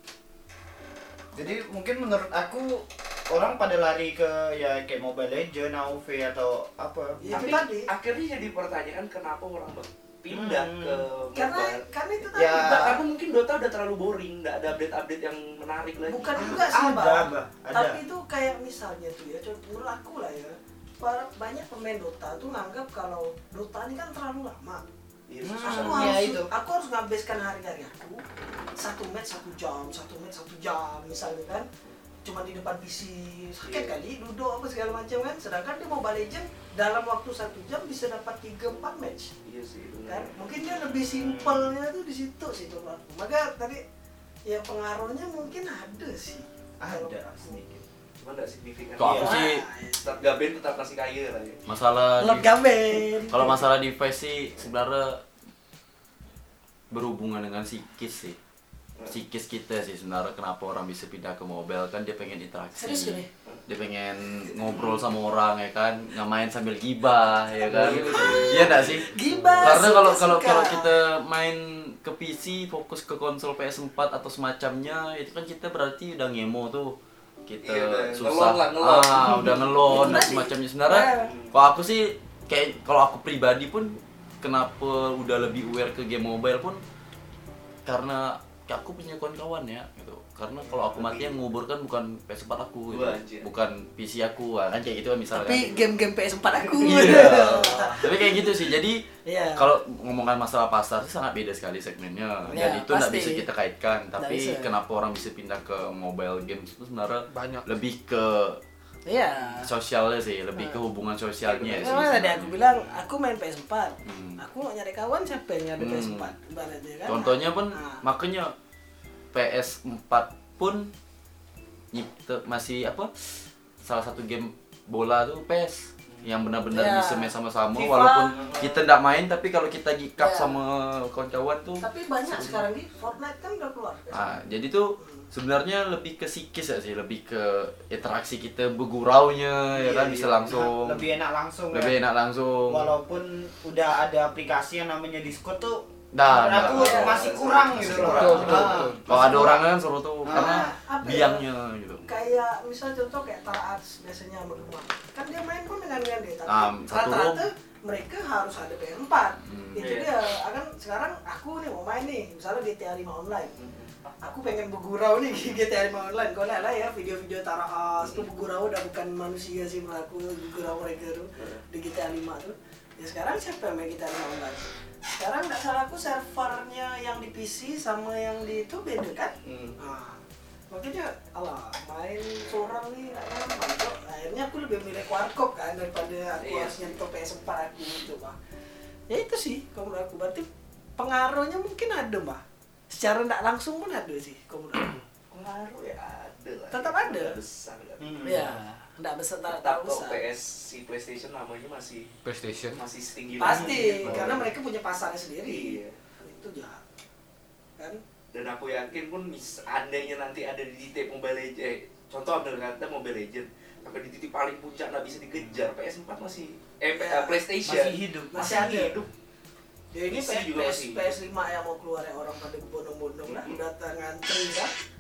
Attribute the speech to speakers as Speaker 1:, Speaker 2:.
Speaker 1: jadi mungkin menurut aku orang pada lari ke ya kayak Mobile Legend, AoV atau apa
Speaker 2: Iya.
Speaker 3: tapi
Speaker 2: Itu tadi.
Speaker 3: akhirnya jadi pertanyaan kenapa orang ber- pindah
Speaker 1: Hmm.
Speaker 3: ke
Speaker 2: karena
Speaker 3: mobile
Speaker 2: karena itu tadi
Speaker 1: Ya.
Speaker 3: Nggak, karena mungkin Dota udah terlalu boring nggak ada update-update yang menarik lagi
Speaker 2: bukan juga sih
Speaker 1: ada,
Speaker 2: Bang.
Speaker 1: Mbak, ada.
Speaker 2: tapi itu kayak misalnya tuh ya contoh menurut aku lah ya para banyak pemain Dota tuh nganggap kalau Dota ini kan terlalu lama
Speaker 3: Iya,
Speaker 1: Hmm.
Speaker 3: susah.
Speaker 2: aku
Speaker 1: Iya,
Speaker 2: harus
Speaker 1: itu.
Speaker 2: aku harus ngabeskan hari hari aku satu match satu jam satu match satu jam misalnya kan cuma di depan PC sakit
Speaker 3: Iya.
Speaker 2: kali duduk apa segala macam kan sedangkan di Mobile Legends dalam waktu satu jam bisa dapat 3-4 match
Speaker 4: Hmm.
Speaker 3: iya sih benar
Speaker 1: Hmm.
Speaker 2: kan mungkin dia lebih simpelnya tuh di situ sih kalau aku maka tadi ya pengaruhnya mungkin ada sih Kalau
Speaker 1: ada
Speaker 2: aku.
Speaker 1: sedikit
Speaker 3: cuma nggak signifikan Iya.
Speaker 4: Kok aku
Speaker 2: Wah,
Speaker 4: sih
Speaker 3: tetap gaben tetap masih kaya lah ya
Speaker 4: masalah
Speaker 2: Lord
Speaker 4: di-
Speaker 2: Gaben
Speaker 4: kalau masalah device sih sebenarnya berhubungan dengan psikis sih psikis kita sih sebenarnya kenapa orang bisa pindah ke mobile kan dia pengen interaksi
Speaker 2: Serius gak nih?
Speaker 4: dia pengen ngobrol sama orang ya kan nggak main sambil gibah ya kan iya enggak sih
Speaker 2: Gibah,
Speaker 4: karena kalau kalau
Speaker 2: suka-suka.
Speaker 4: kalau kita main ke PC fokus ke konsol PS4 atau semacamnya itu kan kita berarti udah ngemo tuh kita
Speaker 3: Iya, udah
Speaker 4: susah
Speaker 3: ngelon lah, ngelon.
Speaker 4: ah udah ngelon dan
Speaker 2: Tadi.
Speaker 4: semacamnya sebenarnya
Speaker 2: Eh.
Speaker 4: kalau aku sih kayak kalau aku pribadi pun kenapa udah lebih aware ke game mobile pun karena kayak aku punya kawan-kawan ya gitu karena kalau aku mati yang menguburkan bukan PS4 aku gitu.
Speaker 3: Wah, anjir.
Speaker 4: bukan PC aku ah, kan kayak gitu kan misalnya
Speaker 2: tapi game-game PS4 aku
Speaker 4: Iya. tapi kayak gitu sih jadi
Speaker 2: Iya.
Speaker 4: kalau ngomongkan masalah pasar sih sangat beda sekali segmennya
Speaker 2: Iya,
Speaker 4: dan itu nggak
Speaker 2: pasti.
Speaker 4: bisa kita kaitkan
Speaker 2: Nggak
Speaker 4: tapi
Speaker 2: bisa.
Speaker 4: kenapa orang bisa pindah ke mobile games itu sebenarnya
Speaker 5: Banyak.
Speaker 4: lebih ke
Speaker 2: iya
Speaker 4: sosialnya sih
Speaker 2: Ah.
Speaker 4: lebih ke hubungan sosialnya sih
Speaker 2: Memang tadi
Speaker 4: sebenarnya.
Speaker 2: aku bilang, aku main PS4
Speaker 4: Hmm.
Speaker 2: Aku mau nyari kawan siapa yang nyari
Speaker 4: Hmm.
Speaker 2: PS4 Ibaratnya kan
Speaker 4: Contohnya pun
Speaker 2: Nah.
Speaker 4: makanya PS4 pun nyipte masih apa salah satu game bola tuh PES yang benar-benar
Speaker 2: Ya.
Speaker 4: bisa main sama-sama
Speaker 2: FIFA.
Speaker 4: walaupun kita ndak main tapi kalau kita gikap
Speaker 2: Ya.
Speaker 4: sama kawan-kawan tuh
Speaker 2: Tapi banyak sekarang nih, Fortnite kan udah keluar PS4.
Speaker 4: ah, jadi tuh sebenarnya lebih ke psikis ya sih lebih ke interaksi kita beguraunya ya
Speaker 3: Iya,
Speaker 4: kan
Speaker 3: iya.
Speaker 4: bisa langsung
Speaker 1: lebih enak langsung ya.
Speaker 4: lebih enak langsung
Speaker 1: walaupun udah ada aplikasi yang namanya Discord tuh
Speaker 4: Nah,
Speaker 1: menurut aku
Speaker 2: nah.
Speaker 1: masih kurang
Speaker 3: Masih
Speaker 1: gitu loh.
Speaker 3: kurang.
Speaker 5: Betul, betul,
Speaker 1: Ah,
Speaker 5: betul.
Speaker 4: kalau ada orang kan seru tuh
Speaker 1: Ah,
Speaker 4: karena
Speaker 2: apa ya?
Speaker 4: biangnya gitu
Speaker 2: kayak misal contoh kayak Tara Arts biasanya sama rumah kan dia main pun dengan dengan dia tapi
Speaker 4: Ah, satu
Speaker 2: rata-rata
Speaker 4: room.
Speaker 2: mereka harus ada PS4
Speaker 4: Hmm.
Speaker 2: itu
Speaker 3: Iya.
Speaker 2: dia akan sekarang aku nih mau main nih misalnya GTA 5 online
Speaker 4: Hmm.
Speaker 2: aku pengen begurau nih GTA 5 online kau lihat lah ya video-video Tara Arts tuh begurau udah bukan manusia sih menurut aku begurau mereka tuh
Speaker 4: Hmm.
Speaker 2: di GTA 5 tuh ya sekarang siapa yang main GTA 5 online sekarang nggak salah aku servernya yang di PC sama yang di itu beda kan
Speaker 3: Hmm.
Speaker 2: Nah, makanya alah main seorang nih nggak nyaman kok akhirnya aku lebih milih warkop kan daripada aku
Speaker 3: Iya.
Speaker 2: harus nyentuh PS4 aku gitu mah ya itu sih kalau menurut aku berarti pengaruhnya mungkin ada mah secara nggak langsung pun ada sih kalau menurut aku
Speaker 3: pengaruh ya ada lah
Speaker 2: Tetap ada.
Speaker 3: Nggak besar nggak
Speaker 1: Hmm.
Speaker 2: ya nggak besar tak
Speaker 3: tetap kok
Speaker 2: besar
Speaker 3: PS si PlayStation namanya masih
Speaker 5: PlayStation.
Speaker 3: masih setinggi
Speaker 2: pasti
Speaker 3: langit.
Speaker 2: karena mereka punya pasarnya sendiri
Speaker 3: Iya.
Speaker 2: itu jahat kan
Speaker 3: dan aku yakin pun mis andainya nanti ada di titik Mobile Legend eh, contoh Abdul kata Mobile Legend sampai di titik paling puncak nggak bisa dikejar PS4 masih eh, P- eh, PlayStation
Speaker 1: Masih hidup.
Speaker 2: Iya. Masih
Speaker 3: masih,
Speaker 2: ada.
Speaker 3: hidup
Speaker 2: Ya ini
Speaker 3: PC juga
Speaker 2: PS,
Speaker 3: masih.
Speaker 2: PS, 5 yang mau keluar ya orang pada bodong-bodong lah,
Speaker 3: Mhm.
Speaker 2: udah ngantri lah.